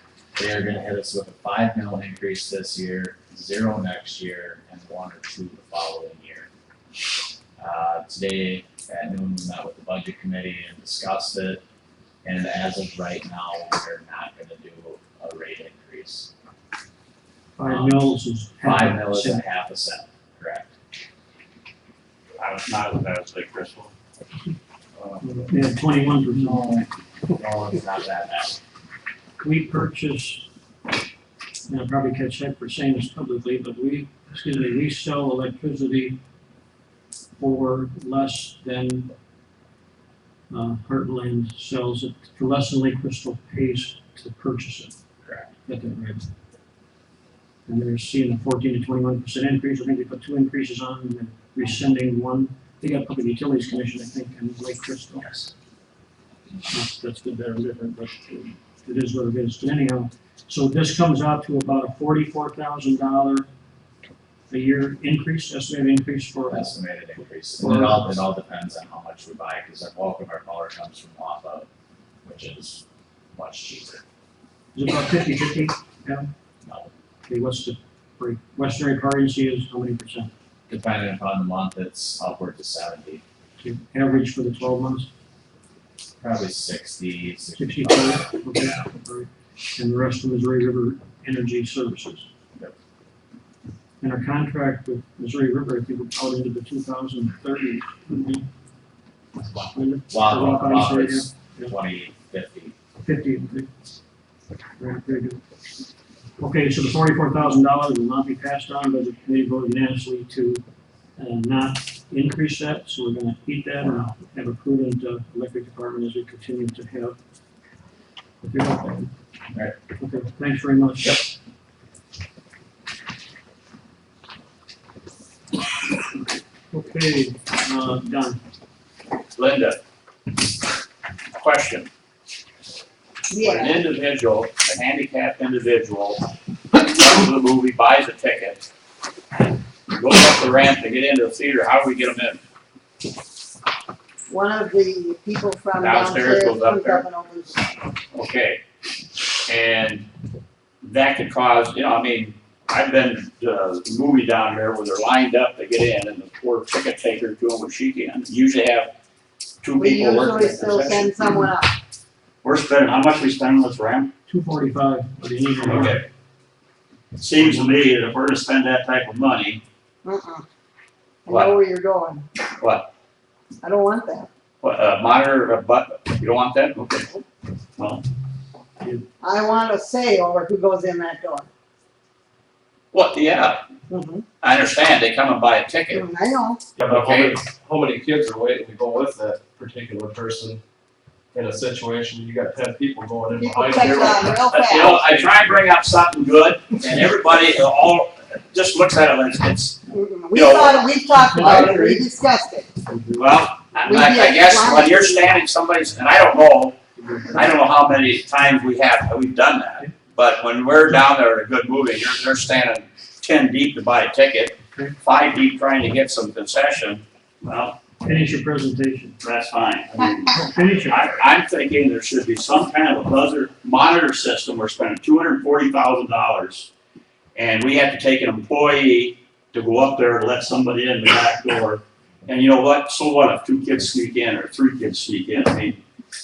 They are gonna hit us with a five mil increase this year, zero next year, and one or two the following year. Uh, today at noon, we met with the budget committee and discussed it, and as of right now, we're not gonna do a rate increase. Five mills is. Five mil is a half a cent, correct? I was not as bad as like Chris one. They had twenty-one percent. No, it's not that bad. We purchase, and I'll probably catch that for saying this publicly, but we, excuse me, we sell electricity for less than, uh, Heartland sells it, for less than Lake Crystal pays to purchase it. Correct. Got that right. And they're seeing a fourteen to twenty-one percent increase, I think they put two increases on, and they're rescinding one. They got Public Utilities Commission, I think, and Lake Crystal. Yes. That's, that's good, better, different, but it is what it is. But anyhow, so this comes out to about a forty-four thousand dollar a year increase, estimated increase for us. Estimated increase, and it all, it all depends on how much we buy, cause the bulk of our power comes from Wafa, which is much cheaper. Is it about fifty-fifty? Yeah. No. Okay, what's the, for Western currency is how many percent? Depending upon the month, it's upward to seventy, Okay, Average for the twelve months, probably sixty, sixty-five. sixty-four? Okay, all right. And the rest of Missouri River Energy Services? Yep. And our contract with Missouri River, I think we're out into the two thousand thirty. Wafa, Wafa, I'm sorry, Wafa's yeah. twenty, fifty, Fifty. Right, very good. Okay, so the forty-four thousand dollars will not be passed on, but the committee voted unanimously to uh, not increase that, so we're gonna keep that and have a prudent uh, electric department as we continue to have. If you're not Right. Okay, thanks very much. Yep. Okay, uh, Don, Linda, question. When Yeah, an individual, a handicapped individual, comes to the movie, buys a ticket, goes up the ramp to get into the theater, how do we get them one of the people from Downstairs downstairs goes comes up up there. and opens. in? Okay. And that could cause, you know, I mean, I've been to the movie down there where they're lined up to get in and the poor ticket taker doing what she can. Usually have two We people working. usually at still concession. send someone up. We're spending, how much we spend on this ramp? two forty-five, but you need to- Okay. It Seems to me that if we're to spend that type of money, Uh-uh. I What? know where you're going. What? I don't want that. what, a monitor, a butt, you don't want that? Okay. Well, I want a say over who goes in that door. what, yeah, Mhm. I understand, they come and buy a ticket. Mm, I know. Yeah, but how Okay. many, how many kids are waiting to go with that particular person in a situation, you got ten people going in People behind catch you. on real But, you know, fast. I try and bring up something good and everybody, uh, all, just looks at it and it's, Mm-mm. We you know, thought, we've talked I about it, we agree. discussed it. well, I, I guess when you're standing somebody's, and I don't know, I don't know how many times we have, we've done that. But when we're down there at a good movie, you're, they're standing ten deep to buy a ticket, five deep trying to get some concession. Well, Finish your presentation. that's fine. I mean, Finish it. I, I'm thinking there should be some kind of a buzzer monitor system. We're spending two hundred and forty thousand dollars. And we have to take an employee to go up there and let somebody in the back door. And you know what? So what if two kids sneak in or three kids sneak in? I mean,